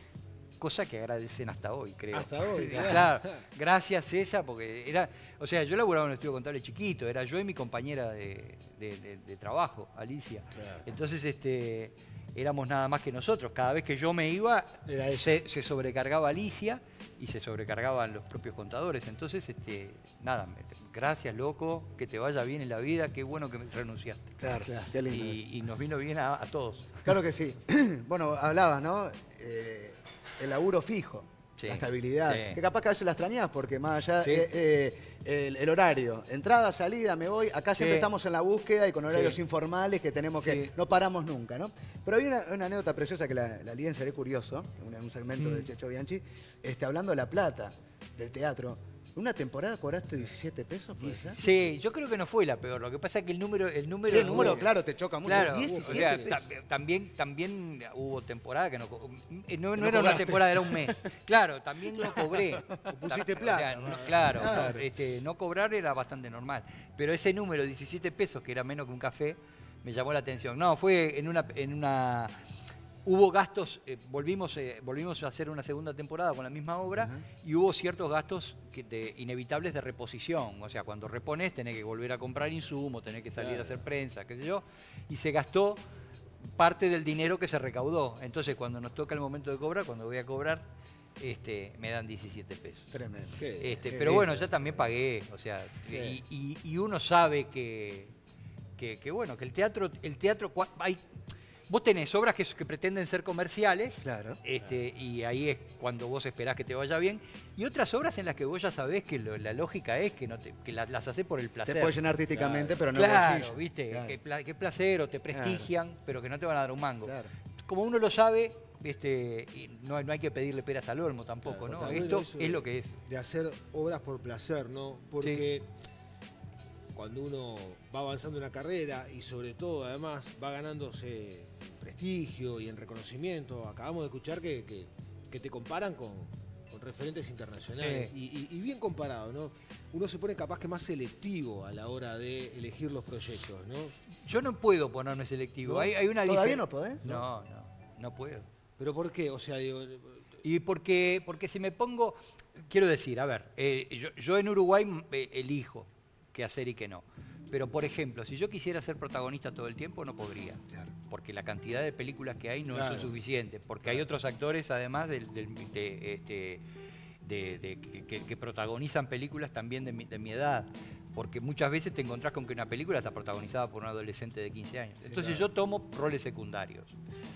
cosa que agradecen hasta hoy, creo. Hasta hoy, Claro, gracias esa, porque era, o sea, yo laburaba en un estudio contable chiquito, era yo y mi compañera de, de- de- de trabajo, Alicia. Claro. Entonces, este, éramos nada más que nosotros. Cada vez que yo me iba, se, se sobrecargaba Alicia y se sobrecargaban los propios contadores. Entonces, este, nada, gracias, loco, que te vaya bien en la vida, qué bueno que renunciaste. Claro, Claro. qué lindo. Y, y nos vino bien a, a todos. Claro que sí. bueno, hablaba, ¿no? Eh, el laburo fijo, Sí, la estabilidad. sí. Que capaz que a veces la extrañás porque más allá Sí. eh, eh, el, el horario, entrada, salida, me voy. Acá siempre estamos en la búsqueda y con horarios informales que tenemos que. No paramos nunca, ¿no? Pero hay una, una anécdota preciosa que la, la en Seré Curioso, un, un segmento Mm. de Checho Bianchi, este, hablando de La Plata, del teatro. ¿Una temporada cobraste 17 pesos? Sí, yo creo que no fue la peor. Lo que pasa es que el número, el número, Sí, el número, claro, te choca mucho. Claro, 17 o sea, pesos. también, también hubo temporada que no, eh, no, no no era una temporada, era un mes. Claro, también no cobré. pusiste Ta- plata, claro, Claro. Este, no cobrar era bastante normal. Pero ese número, 17 pesos, que era menos que un café, me llamó la atención. No, fue en una... En una Hubo gastos, eh, volvimos, eh, volvimos a hacer una segunda temporada con la misma obra y hubo ciertos gastos que de- inevitables de reposición. O sea, cuando repones tenés que volver a comprar insumos, tenés que salir a hacer prensa, qué sé yo. Y se gastó parte del dinero que se recaudó. Entonces, cuando nos toca el momento de cobrar, cuando voy a cobrar, este, me dan 17 pesos. Tremendo. Qué- Este, qué pero bueno, ya también pagué, o sea, y, y- y uno sabe que, que, que, bueno, que el teatro, el teatro, hay, vos tenés obras que, que pretenden ser comerciales, Claro. este, y ahí es cuando vos esperás que te vaya bien, y otras obras en las que vos ya sabés que lo- la lógica es que, no te, que la- las haces por el placer. Te puedes llenar artísticamente, pero no Claro, bolsillo. viste. Qué, pla- qué placer, o te prestigian, pero que no te van a dar un mango. Como uno lo sabe, este, y no, no hay que pedirle peras al olmo tampoco, ¿no? Esto es lo que es. De hacer obras por placer, ¿no? Porque cuando uno va avanzando en una carrera y sobre todo además va ganándose prestigio y en reconocimiento, acabamos de escuchar que, que- que te comparan con, con referentes internacionales Sí. y, y- y bien comparado, ¿no? Uno se pone capaz que más selectivo a la hora de elegir los proyectos, ¿no? Yo no puedo ponerme selectivo. ¿No? Hay, hay una ¿Todavía no podés? No, no, no puedo. Pero ¿por qué? O sea, digo, Y porque, porque si me pongo, quiero decir, a ver, eh, yo, yo en Uruguay mm, eh, elijo qué hacer y qué no. Pero, por ejemplo, si yo quisiera ser protagonista todo el tiempo, no podría. Porque la cantidad de películas que hay no Claro. son suficientes. Porque hay otros actores, además, del- del- de, este, de- de- que, protagonizan películas también de mi, de mi edad. Porque muchas veces te encontrás con que una película está protagonizada por un adolescente de 15 años. Entonces yo tomo roles secundarios.